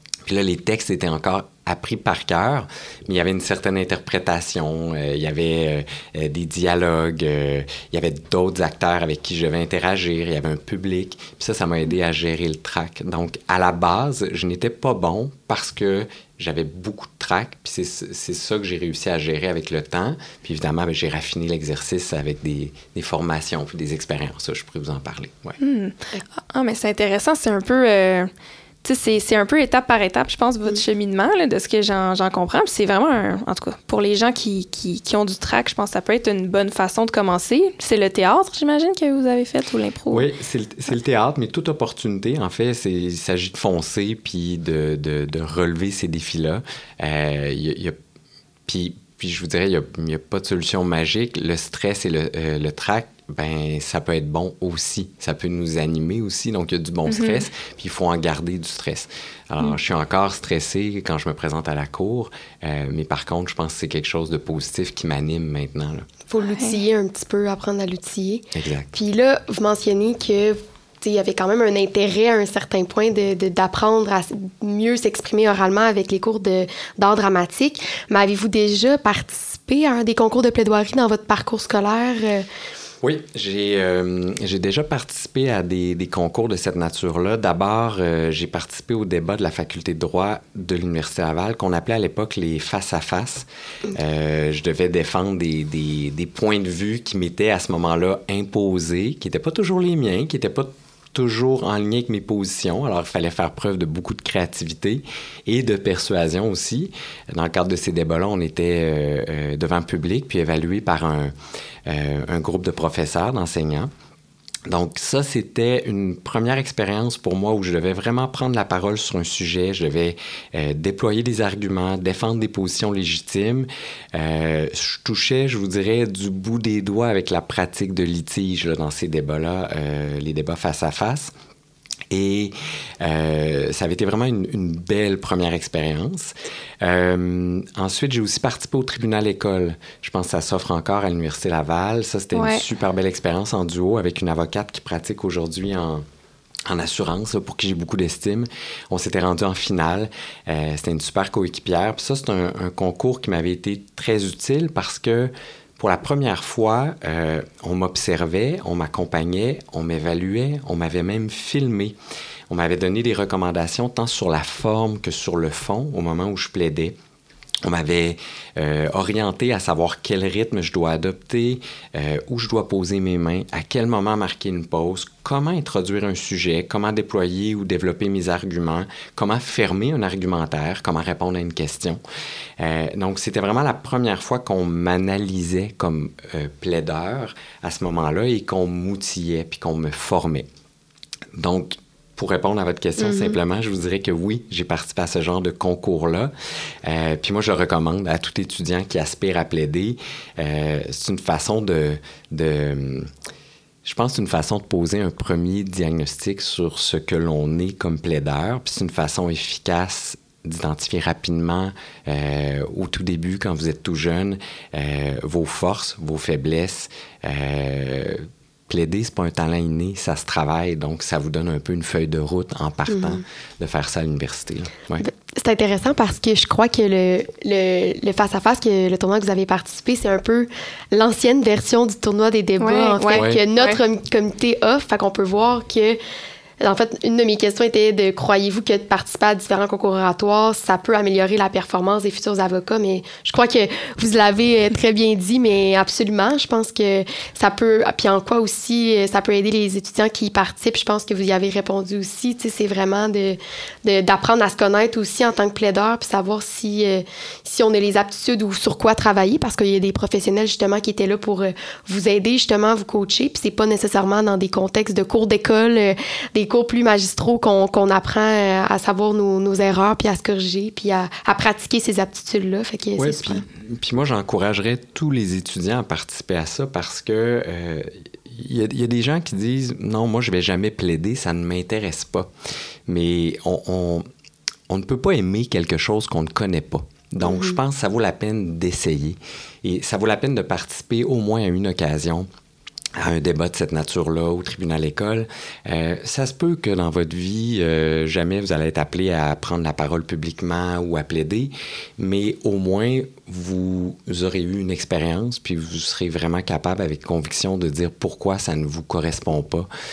Puis là, les textes étaient encore appris par cœur, mais il y avait une certaine interprétation, euh, il y avait euh, des dialogues, il y avait d'autres acteurs avec qui je devais interagir, il y avait un public, puis ça, ça m'a aidé à gérer le track. Donc, à la base, je n'étais pas bon parce que j'avais beaucoup de track, puis c'est ça que j'ai réussi à gérer avec le temps. Puis évidemment, ben, j'ai raffiné l'exercice avec des, des, formations, puis des expériences. Je pourrais vous en parler. Hmm. Ah, mais c'est intéressant, c'est un peu c'est un peu étape par étape, je pense, votre mm. cheminement, de ce que j'en comprends. c'est vraiment, en tout cas, pour les gens qui, qui, qui, ont du track, je pense que ça peut être une bonne façon de commencer. C'est le théâtre, j'imagine, que vous avez fait ou l'impro? Oui, c'est le, le, théâtre, mais toute opportunité, en fait, il s'agit de foncer puis de, de, de relever ces défis-là. Euh, y a, puis, puis je vous dirais, il n'y a, a, pas de solution magique. Le stress et le, euh, le track ben ça peut être bon aussi. Ça peut nous animer aussi. Donc, il y a du bon mhm. stress, puis il faut en garder du stress. Alors, mhm. je suis encore stressé quand je me présente à la cour, euh, mais par contre, je pense que c'est quelque chose de positif qui m'anime maintenant. Il faut l'outiller un petit peu, apprendre à l'outiller. Exact. Puis là, vous mentionnez que il y avait quand même un intérêt à un certain point d'apprendre de, à mieux s'exprimer oralement avec les cours d'art dramatique. Mais avez-vous déjà participé à un des concours de plaidoirie dans votre parcours scolaire? Oui, euh, j'ai déjà participé à des, concours de cette nature-là. D'abord, euh, j'ai participé au débat de la faculté de droit de l'Université Laval, qu'on appelait à l'époque les face-à-face. Euh, je devais défendre des, points de vue qui m'étaient à ce moment-là imposés, qui n'étaient pas toujours les miens, qui n'étaient pas toujours en lien avec mes positions. Alors, il fallait faire preuve de beaucoup de créativité et de persuasion aussi. Dans le cadre de ces débats-là, on était devant le public puis évalué par un, euh, un groupe de professeurs, d'enseignants. Donc ça, c'était une première expérience pour moi où je devais vraiment prendre la parole sur un sujet, je devais euh, déployer des arguments, défendre des positions légitimes. Euh, je touchais, je vous dirais, du bout des doigts avec la pratique de litige dans ces débats-là, les débats face à face. Et euh, ça avait été vraiment une, belle première expérience. Euh, ensuite, j'ai aussi participé au tribunal école. Je pense que ça s'offre encore à l'Université Laval. Ça, c'était une super belle expérience en duo avec une avocate qui pratique aujourd'hui en, en assurance, pour qui j'ai beaucoup d'estime. On s'était rendu en finale. Euh, c'était une super coéquipière. Puis ça, c'est un, un, concours qui m'avait été très utile parce que pour la première fois, euh, on m'observait, on m'accompagnait, on m'évaluait, on m'avait même filmé. On m'avait donné des recommandations tant sur la forme que sur le fond au moment où je plaidais. On m'avait euh, orienté à savoir quel rythme je dois adopter, euh, où je dois poser mes mains, à quel moment marquer une pause, comment introduire un sujet, comment déployer ou développer mes arguments, comment fermer un argumentaire, comment répondre à une question. Euh, donc, c'était vraiment la première fois qu'on m'analysait comme plaideur à ce moment-là et qu'on m'outillait puis qu'on me formait. Donc, pour répondre à votre question mm-hmm. simplement, je vous dirais que oui, j'ai participé à ce genre de concours-là. Euh, puis moi, je recommande à tout étudiant qui aspire à plaider. Euh, c'est une façon de, de je pense une façon de poser un premier diagnostic sur ce que l'on est comme plaideur. Puis c'est une façon efficace d'identifier rapidement euh, au tout début, quand vous êtes tout jeune, vos forces, vos faiblesses, plaider, c'est pas un talent inné, ça se travaille. Donc, ça vous donne un peu une feuille de route en partant mhm. de faire ça à l'université. Ouais. C'est intéressant parce que je crois que le, le, face-à-face, que le tournoi que vous avez participé, c'est un peu l'ancienne version du tournoi des débats, en fait, que notre comité offre. Fait qu'on peut voir que en fait, une de mes questions était de croyez-vous que de participer à différents concours oratoires, ça peut améliorer la performance des futurs avocats? Mais je crois que vous l'avez euh, très bien dit, mais absolument. Je pense que ça peut, puis en quoi aussi, euh, ça peut aider les étudiants qui y participent. Je pense que vous y avez répondu aussi. Tu sais, c'est vraiment de, d'apprendre à se connaître aussi en tant que plaideur, puis savoir si, euh, si on a les aptitudes ou sur quoi travailler, parce qu'il y a des professionnels justement qui étaient là pour vous aider justement vous coacher. Puis c'est pas nécessairement dans des contextes de cours d'école, des cours plus magistraux qu'on apprend euh, à savoir nos, erreurs, puis à se corriger, puis à, pratiquer ces aptitudes-là. Fait que oui, puis, puis, moi, j'encouragerais tous les étudiants à participer à ça parce que euh, il y, a des gens qui disent non, moi, je vais jamais plaider, ça ne m'intéresse pas. Mais on, on, ne peut pas aimer quelque chose qu'on ne connaît pas. Donc, je mm-hmm. pense que ça vaut la peine d'essayer. Et ça vaut la peine de participer au moins à une occasion à un débat de cette nature-là au tribunal école, euh, ça se peut que dans votre vie, euh, jamais vous allez être appelé à prendre la parole publiquement ou à plaider, mais au moins vous aurez eu une expérience, puis vous serez vraiment capable avec conviction de dire pourquoi ça ne vous correspond pas.